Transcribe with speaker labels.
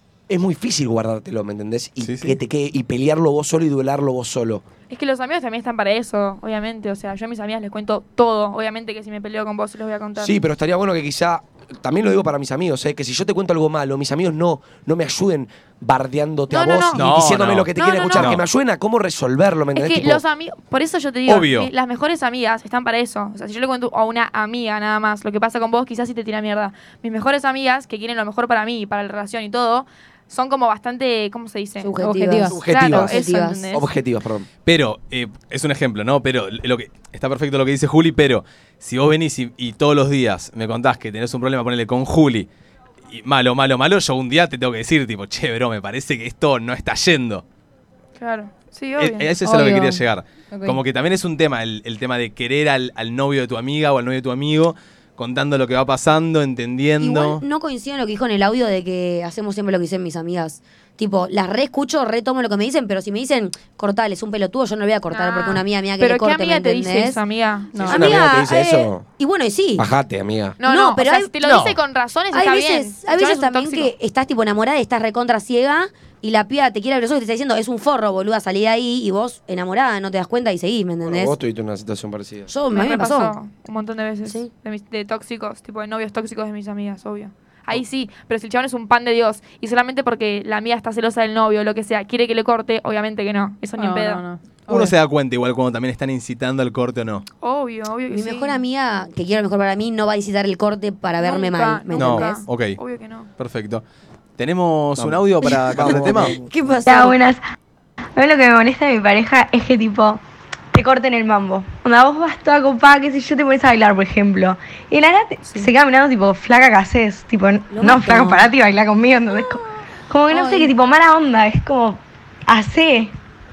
Speaker 1: Es muy difícil guardártelo, ¿me entendés? Y,
Speaker 2: Sí, sí.
Speaker 1: Que te quede- y pelearlo vos solo y duelarlo vos solo.
Speaker 3: Es que los amigos también están para eso, obviamente. O sea, yo a mis amigas les cuento todo. Obviamente que si me peleo con vos, les voy a contar.
Speaker 1: Sí, pero estaría bueno que quizá, también lo digo para mis amigos, ¿eh? que si yo te cuento algo malo, mis amigos no, no me ayuden bardeándote
Speaker 3: No,
Speaker 1: a
Speaker 3: no,
Speaker 1: vos
Speaker 3: no.
Speaker 1: y
Speaker 2: No,
Speaker 1: diciéndome
Speaker 2: no.
Speaker 1: lo que te
Speaker 3: No,
Speaker 1: quieren
Speaker 3: no,
Speaker 1: escuchar,
Speaker 2: no.
Speaker 1: que me ayuden a cómo resolverlo, ¿me
Speaker 3: Es
Speaker 1: entendés?
Speaker 3: que
Speaker 1: Tipo,
Speaker 3: los amigos, por eso yo te digo,
Speaker 2: Obvio.
Speaker 3: mi- las mejores amigas están para eso. O sea, si yo le cuento a una amiga nada más lo que pasa con vos, quizás sí te tira mierda. Mis mejores amigas, que quieren lo mejor para mí, para la relación y todo, son como bastante, ¿cómo se dice?
Speaker 4: Subjetivas.
Speaker 5: Objetivas.
Speaker 1: Subjetivas.
Speaker 3: Claro, eso,
Speaker 4: Objetivas.
Speaker 3: ¿entendés?
Speaker 1: Objetivos, perdón.
Speaker 2: Pero, eh, es un ejemplo, ¿no? Pero eh, lo que está perfecto lo que dice Juli, pero si vos venís y, y todos los días me contás que tenés un problema, ponele con Juli y malo, malo, malo, yo un día te tengo que decir, tipo, che, bro, me parece que esto no está yendo.
Speaker 3: Claro. Sí,
Speaker 2: Eh,
Speaker 3: obvio.
Speaker 2: eh, Eso es a lo que
Speaker 5: Obvio.
Speaker 2: quería llegar.
Speaker 5: Ok.
Speaker 2: Como que también es un tema, el, el tema de querer al, al novio de tu amiga o al novio de tu amigo, contando lo que va pasando, entendiendo.
Speaker 4: Igual no coincido en lo que dijo en el audio de que hacemos siempre lo que dicen mis amigas. Tipo, las re escucho, re tomo lo que me dicen, pero si me dicen, cortale, es un pelotudo, yo no lo voy a cortar
Speaker 3: Ah.
Speaker 4: porque una amiga mía que
Speaker 3: ¿Pero
Speaker 4: le
Speaker 3: qué
Speaker 4: corte,
Speaker 3: amiga
Speaker 4: ¿me
Speaker 3: te dice
Speaker 4: entendés?
Speaker 3: eso, amiga? No.
Speaker 1: Sí, Una amiga te dice
Speaker 4: eh,
Speaker 1: eso.
Speaker 4: Y bueno, y sí.
Speaker 1: Bajate, amiga.
Speaker 3: No,
Speaker 4: No,
Speaker 3: no,
Speaker 4: pero
Speaker 3: o sea,
Speaker 4: hay-
Speaker 3: si te lo
Speaker 2: no.
Speaker 3: dice con razones,
Speaker 4: Hay
Speaker 3: está
Speaker 4: veces,
Speaker 3: bien.
Speaker 4: hay
Speaker 3: El chabón
Speaker 4: veces
Speaker 3: es un
Speaker 4: también
Speaker 3: tóxico.
Speaker 4: que estás tipo enamorada, estás recontra ciega y la piba te quiere abrir los ojos y te está diciendo, es un forro, boluda, salí de ahí y vos enamorada no te das cuenta y seguís, ¿me entendés?
Speaker 1: Bueno, vos tuviste una situación parecida.
Speaker 4: Yo
Speaker 3: Me,
Speaker 4: Oh, me, me
Speaker 3: pasó.
Speaker 4: pasó.
Speaker 3: un montón de veces.
Speaker 4: Sí.
Speaker 3: De, mis- de tóxicos, tipo de novios tóxicos de mis amigas, obvio.
Speaker 4: Oh.
Speaker 3: Ahí sí, pero si el chabón es un pan de Dios y solamente porque la amiga está celosa del novio o lo que sea, quiere que le corte, obviamente que no. Eso ni en
Speaker 5: No,
Speaker 3: pedo.
Speaker 5: no, no.
Speaker 2: Uno
Speaker 5: Obvio.
Speaker 2: se da cuenta igual cuando también están incitando al corte o no.
Speaker 3: Obvio, obvio que
Speaker 4: Mi
Speaker 3: sí.
Speaker 4: mejor amiga, que quiero lo mejor para mí, no va a visitar el corte para verme
Speaker 3: Nunca,
Speaker 4: mal, ¿me
Speaker 3: nunca.
Speaker 2: No,
Speaker 4: entendés?
Speaker 2: ok,
Speaker 3: Obvio que no.
Speaker 2: perfecto. ¿Tenemos un audio para cambiar de tema?
Speaker 4: ¿Qué pasó?
Speaker 6: Ya, buenas. A mí lo que me molesta de mi pareja es que, tipo, te corten el mambo. Cuando vos vas toda copada, qué sé yo, te pones a bailar, por ejemplo. Y la nada te- se queda mirando, tipo, flaca que haces. Tipo, no,
Speaker 4: mato.
Speaker 6: flaca, parate y baila conmigo. ¿entendés? Co- Como que no sé qué, tipo, mala onda. Es como, hacé.